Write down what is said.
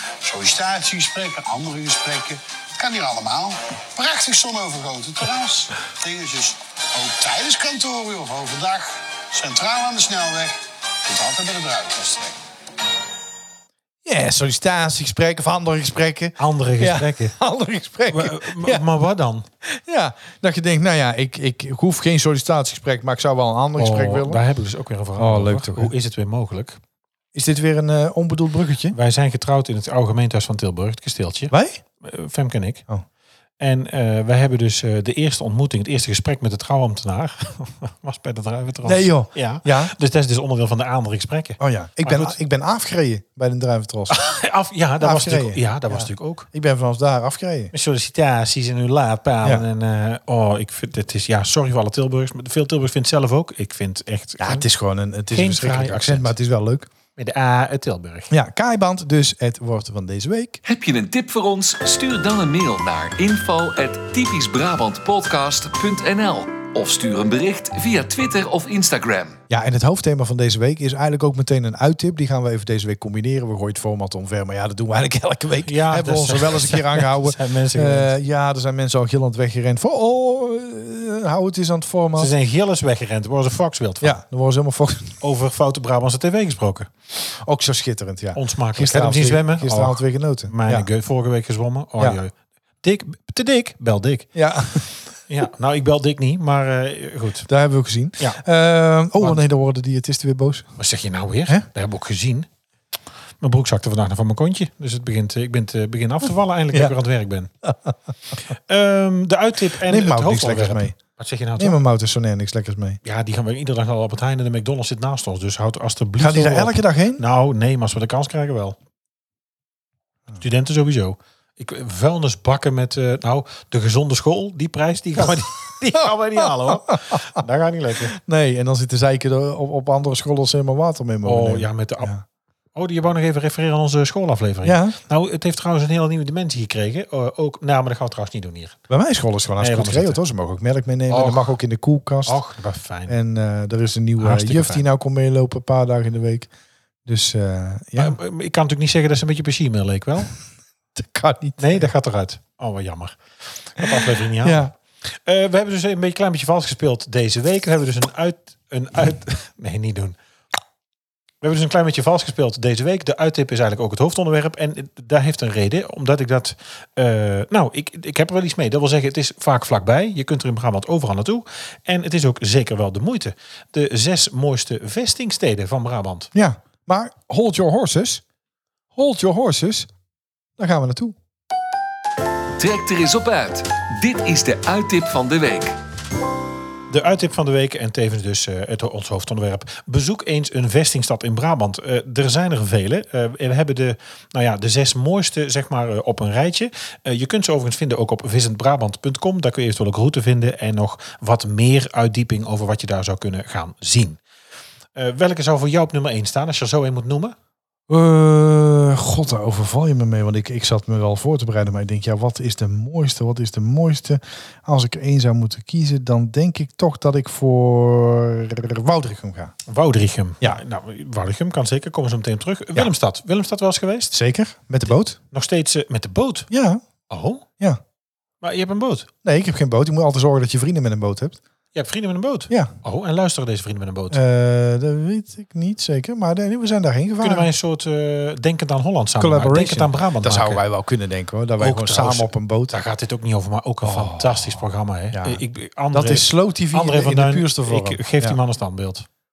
Sollicitatiegesprekken, andere gesprekken. Het kan hier allemaal. Prachtig zonovergoten terras. Dingetjes. Ook tijdens kantoren of overdag. Centraal aan de snelweg. Je kunt altijd bij de ruimtros terecht. Ja, sollicitatiegesprekken of andere gesprekken. Andere gesprekken. Ja, andere gesprekken. Maar, eh, maar- ja. maar wat dan? Ja, dat je denkt, nou ja, ik, ik hoef geen sollicitatiegesprek, maar ik zou wel een ander gesprek Oh, willen. Daar heb ik dus ook weer een verhaal Oh, over. leuk toch, hè? Hoe is het weer mogelijk? Is dit weer een eh, onbedoeld bruggetje? Wij zijn getrouwd in het oude gemeentehuis van Tilburg, het kasteeltje. Wij? Eh, Femke en ik. Oh. En eh, wij hebben dus eh, de eerste ontmoeting, het eerste gesprek met de trouwambtenaar. was bij de druiventras. Nee, joh. Ja. Ja. Dus dat is dus onderdeel van de andere gesprekken. Oh ja, ik Maar ben, goed. ik ben afgereden bij de druiventros. Af, ja, dat, was Afgereden. natuurlijk, ja, Ja. dat was natuurlijk ook. ik ben vanaf daar afgereden. Met sollicitaties en uw laadpalen. Ja. En, eh, oh, ik vind, het is, ja, sorry voor alle Tilburgers. Maar veel Tilburgers vindt het zelf ook. Ik vind echt Ja, het is gewoon een, het is Geen een verschrikkelijk fraai accent, accent. maar het is wel leuk. met de A uit Tilburg. Ja, kaaiband, dus het woord van deze week. Heb je een tip voor ons? Stuur dan een mail naar info@typischbrabantpodcast.nl of stuur een bericht via Twitter of Instagram. Ja, en het hoofdthema van deze week is eigenlijk ook meteen een uittip. Die gaan we even deze week combineren. We gooien het format omver, maar ja, dat doen we eigenlijk elke week. Ja, Ja, Hebben we dat ons er zijn- wel eens een keer aangehouden. zijn mensen Eh, gewend. ja, er zijn mensen al gillend weggerend. Van, oh, eh, hou het eens aan het format. Ze zijn gilles weggerend. Worden ze Foxwild van. Ja, dan worden ze helemaal fox. Over foute Brabantse tv gesproken. Ook zo schitterend, ja. Onsmakelijk. Gisteravond Heb je hem weer- zien zwemmen? Gisteravond Oh. weer genoten. Mijn ja. geu- vorige week gezwommen. Oh, Ja. jee. Dik, te dik, bel dik. ja, Ja, nou, ik bel dik niet, maar eh, goed. daar hebben we gezien. Ja. Eh, oh nee, daar worden die diëtisten weer boos. Wat zeg je nou weer? Hè? Dat hebben we ook gezien. Mijn broek zakte vandaag nog van mijn kontje. Dus het begint, eh, ik ben te, begin af te vallen eindelijk Ja. dat ik weer aan het werk ben. Ehm, de uittip en Neem het Mout niks hoofdonderwerp. lekkers mee. Wat zeg je nou? Neem toch? een mout en Sonair niks lekkers mee. Ja, die gaan we iedere dag naar de Albert Heijn en de McDonald's zit naast ons. Dus houd alsjeblieft Gaat die daar over op. elke dag heen? Nou, nee, maar als we de kans krijgen wel. Studenten sowieso. Ik, eh, vuilnisbakken met, eh, nou, de gezonde school, die prijs, die gaan we, die gaan we niet halen hoor. Dat gaat niet lekker. Nee, en dan zitten zeiken er op, op andere scholen als ze helemaal water mee mogen Oh nemen. ja, met de app. Ja. Oh, die wou nog even refereren aan onze schoolaflevering. Ja. Nou, het heeft trouwens een hele nieuwe dimensie gekregen. Eh, ook, nou, maar dat gaan we trouwens niet doen hier. Bij mijn school is het gewoon hartstikke goed Nee, geregeld. laat Hoor. Ze mogen ook melk meenemen. Och. Dat mag ook in de koelkast. Och, wat fijn. En eh, er is een nieuwe Hartstikke juf die fijn. nou komt meelopen een paar dagen in de week. Dus eh, ja, Maar, eh, ik kan natuurlijk niet zeggen dat ze een beetje plezier meer leek wel. dat kan niet. Nee, dat gaat eruit. Oh, wat jammer. Dat aflevering niet aan. Ja. Eh, we hebben dus een beetje, klein beetje vals gespeeld deze week. We hebben dus een uit... Een uit nee, niet doen. We hebben dus een klein beetje vals gespeeld deze week. De uittip is eigenlijk ook het hoofdonderwerp. En eh, daar heeft een reden. Omdat ik dat... eh, nou, ik, ik heb er wel iets mee. Dat wil zeggen, het is vaak vlakbij. Je kunt er in Brabant overal naartoe. En het is ook zeker wel de moeite. De zes mooiste vestingsteden van Brabant. Ja, maar hold your horses. Hold your horses. Daar gaan we naartoe. Trek er eens op uit. Dit is de uittip van de week. De uittip van de week en tevens dus eh, het, ons hoofdonderwerp. Bezoek eens een vestingstad in Brabant. Eh, er zijn er vele. Eh, we hebben de, nou ja, de zes mooiste zeg maar, eh, op een rijtje. Eh, je kunt ze overigens vinden ook op visitbrabant.com. Daar kun je eventueel ook route vinden en nog wat meer uitdieping over wat je daar zou kunnen gaan zien. Eh, welke zou voor jou op nummer 1 staan, als je er zo een moet noemen? Eh, God, daar overval je me mee. Want ik, ik zat me wel voor te bereiden. Maar ik denk, ja, wat is de mooiste? Wat is de mooiste? Als ik er één zou moeten kiezen, dan denk ik toch dat ik voor Woudrichem ga. Woudrichem. Ja. nou, Woudrichem kan zeker. Komen ze meteen op terug. Willemstad. Willemstad was geweest. Zeker? Met de boot? Nog steeds eh, met de boot. Ja. Oh? Ja. Maar je hebt een boot. Nee, ik heb geen boot. Je moet altijd zorgen dat je vrienden met een boot hebt. Je hebt vrienden met een boot. Ja. Oh, en luisteren deze vrienden met een boot. Eh, dat weet ik niet zeker. Maar nee, we zijn daarheen gevaren. Kunnen wij een soort eh denkend aan Holland samen maken? Collaboration. Denkend aan Brabant dat maken? zouden wij wel kunnen denken hoor. Dat wij Ook gewoon trouwens- samen op een boot. Daar gaat dit ook niet over, maar ook een fantastisch programma. Hè? Oh. Ja. Eh, Ik, André, Dat is Slow TV in de- André in, van de Duin, puurste vorm. Ik geef ja. die man een standbeeld.